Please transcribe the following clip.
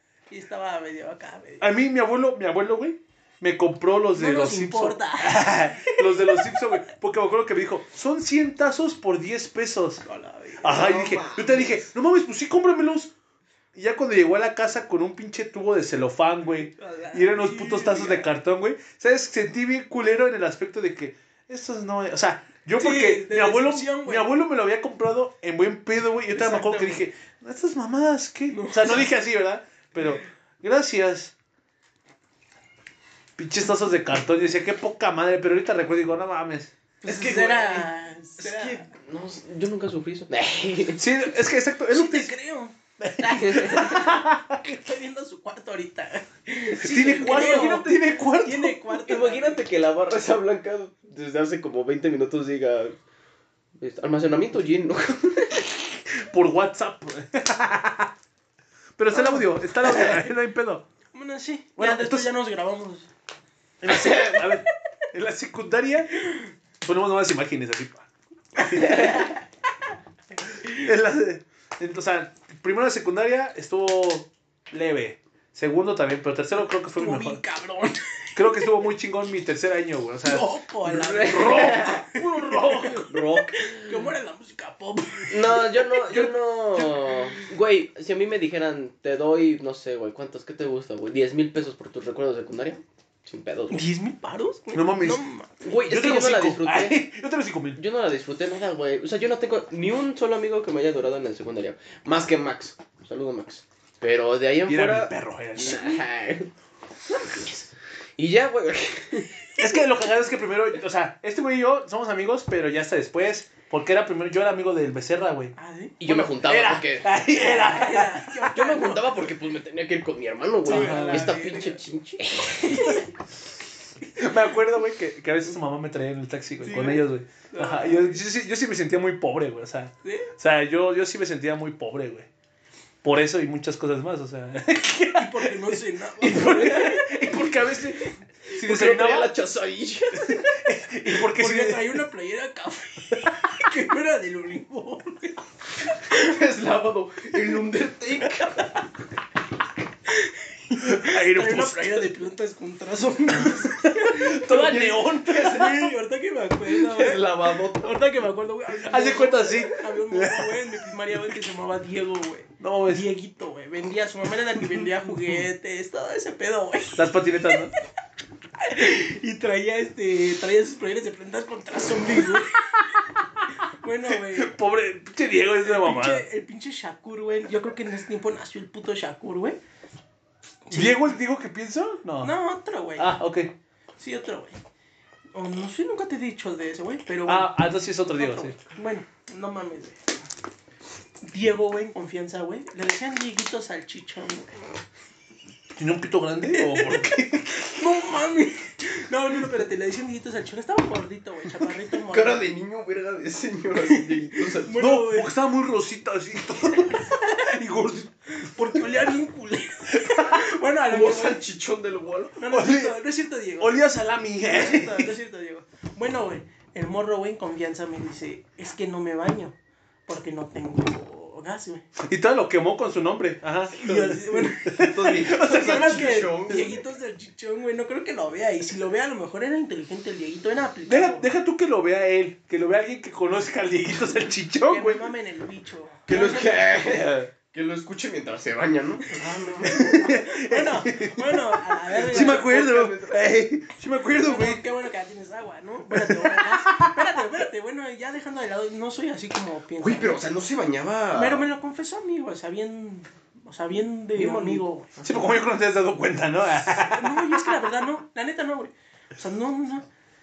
Y estaba medio acá, medio. A mí, mi abuelo, mi abuelo, güey, me compró los de no nos los Simpsons. importa. los de los Simpsons, güey. Porque me acuerdo que me dijo, son 100 tazos por 10 pesos. No, la verga. Ajá, y No dije, yo te mames. dije, no mames, pues sí, cómpramelos. Y ya cuando llegó a la casa con un pinche tubo de celofán, güey. No, la Y eran unos putos tazos de verga. cartón, güey. ¿Sabes? Sentí bien culero en el aspecto de que estos no. O sea, yo Sí, porque de mi, abuelo, decepción, mi güey. abuelo me lo había comprado en buen pedo, güey. Yo también me acuerdo que dije, Exactamente. "No, estas mamadas, ¿qué? No. O sea, no dije así, ¿verdad? Pero, gracias. Pinches tazos de cartón. Yo decía, qué poca madre. Pero ahorita recuerdo y digo, no mames. Pues Es que, será. Es que. No, yo nunca sufrí eso. Sí, es que exacto. Es Sí lo te que creo. Estoy viendo su cuarto ahorita. tiene, te cuarto, creo. imagínate, tiene cuarto. Tiene cuarto. Imagínate que la barra esa blanca desde hace como 20 minutos diga este, almacenamiento lleno. Por WhatsApp. Pero está el Ah. audio, está el audio, no hay pedo. Bueno, sí. Bueno, ya, después entonces- ya nos grabamos. En la, sec- a ver, en la secundaria ponemos nuevas imágenes así. En la, en- o sea, primero de secundaria estuvo leve. Segundo también, pero tercero creo que fue mi Estuvo mejor. bien cabrón. Creo que estuvo muy chingón mi tercer año, güey. O sea, Loco, a la verga. rock, puro rock. Rock. Que muera la música pop. No, yo no, yo no. Güey, si a mí me dijeran, te doy, no sé, güey, ¿cuántos? ¿Qué te gusta, güey? ¿10 mil pesos por tus recuerdos de secundaria? Sin pedos, güey. ¿Diez mil paros? güey? No mames. mames. Güey, es que yo no la disfruté. Ay, yo tengo cinco mil. Yo no la disfruté nada, güey. O sea, yo no tengo ni un solo amigo que me haya durado en el secundaria. Más que Max. Saludo, Max. Pero de ahí en Y era mi fuera. perro. eh. era- y ya, güey. Es que lo cagado es que primero, o sea, este güey y yo somos amigos, pero ya hasta después. Porque era primero, yo era amigo del Becerra, güey. Ah, ¿sí? Y yo me Bueno, juntaba era, porque. Ay, era. Yo me juntaba porque pues me tenía que ir con mi hermano, güey. Ajá, la Esta verga. pinche chinche. Me acuerdo, güey, que, que a veces su mamá me traía en el taxi, güey, Sí, con güey. ellos, güey. Ajá, yo, yo, sí- yo sí me sentía muy pobre, güey, o sea. ¿Sí? O sea, yo, yo sí me sentía muy pobre, güey. Por eso y muchas cosas más, o sea. Y porque no sé nada. y porque a veces. Si Porque no traía desayunaba. la chazadilla. Y porque, si. Porque traía una playera café que no era del uniforme. Es lavado. El Undertaker. Ay, no, Traía una pues, playera de plantas contra zombies. toda neón. Güey, ahorita que me acuerdo, güey. Es lavado. Ahorita que me acuerdo, güey. había un Haz de morro, cuenta, sí. Había un morro, güey, en mi primaria, güey, que se llamaba Diego, güey. No, Pues, es- Dieguito, güey. Vendía, su mamá era la que vendía juguetes, todo ese pedo, güey. Las patinetas, ¿no? Y traía, este, traía sus playeras de plantas contra zombies, güey. Bueno, güey. Pobre, pinche Diego es una mamada. pinche- el pinche Shakur, güey. Yo creo que en ese tiempo nació el puto Shakur, güey. Sí. ¿Diego el Diego que pienso? No. No, otro, güey. Ah, ok. Sí, otro, güey. O no sé, nunca te he dicho de ese, güey, pero bueno. Ah, ah, entonces sí es otro Diego, Otro, sí. güey. Bueno, no mames, güey. Diego, güey, en confianza, güey. Le decían Dieguito Salchichón, güey. ¿Tiene un pito grande o por qué? No mames. No, no, no, espérate, le decían Dieguito Salchichón. Estaba gordito, güey, chaparrito, moreno. Cara de niño, verga de señor. así, Dieguito Salchichón. Bueno, no, güey. porque estaba muy rosita así todo. y gordito. Porque olía bien culero. bueno, a lo Como mejor. salchichón del Wall. No, no, es cierto, no es cierto, Diego. Olía a salami. ¿eh? No es cierto, no es cierto, Diego. Bueno, güey, el morro, güey, en confianza me dice, es que no me baño, porque no tengo gas, güey. Y todo lo quemó con su nombre. Ajá. Y yo, así, bueno, Entonces, Dieguito o sea, nada más que Salchichón, güey. Dieguito es del chichón, güey, no creo que lo vea, y si lo vea, a lo mejor era inteligente el Dieguito, era aplicado. Deja, deja tú que lo vea él, que lo vea alguien que conozca al Dieguito que Salchichón, me güey. mamen el bicho. Que lo, que, que lo escuche mientras se baña, ¿no? Bueno, bueno, a la verga. Sí me acuerdo. Ey, sí me acuerdo, Bueno, güey. Qué bueno que ya tienes agua, ¿no? Espérate, bueno, gas. espérate, espérate. Bueno, ya dejando de lado, no soy así como pienso. Güey, pero o sea, no se bañaba. Pero me lo confesó amigo, o sea, bien, o sea, bien de Bien amigo. güey. Sí, pero como yo creo que no te has dado cuenta, ¿no? No, y es que la verdad no, la neta no, güey. O sea, no, no.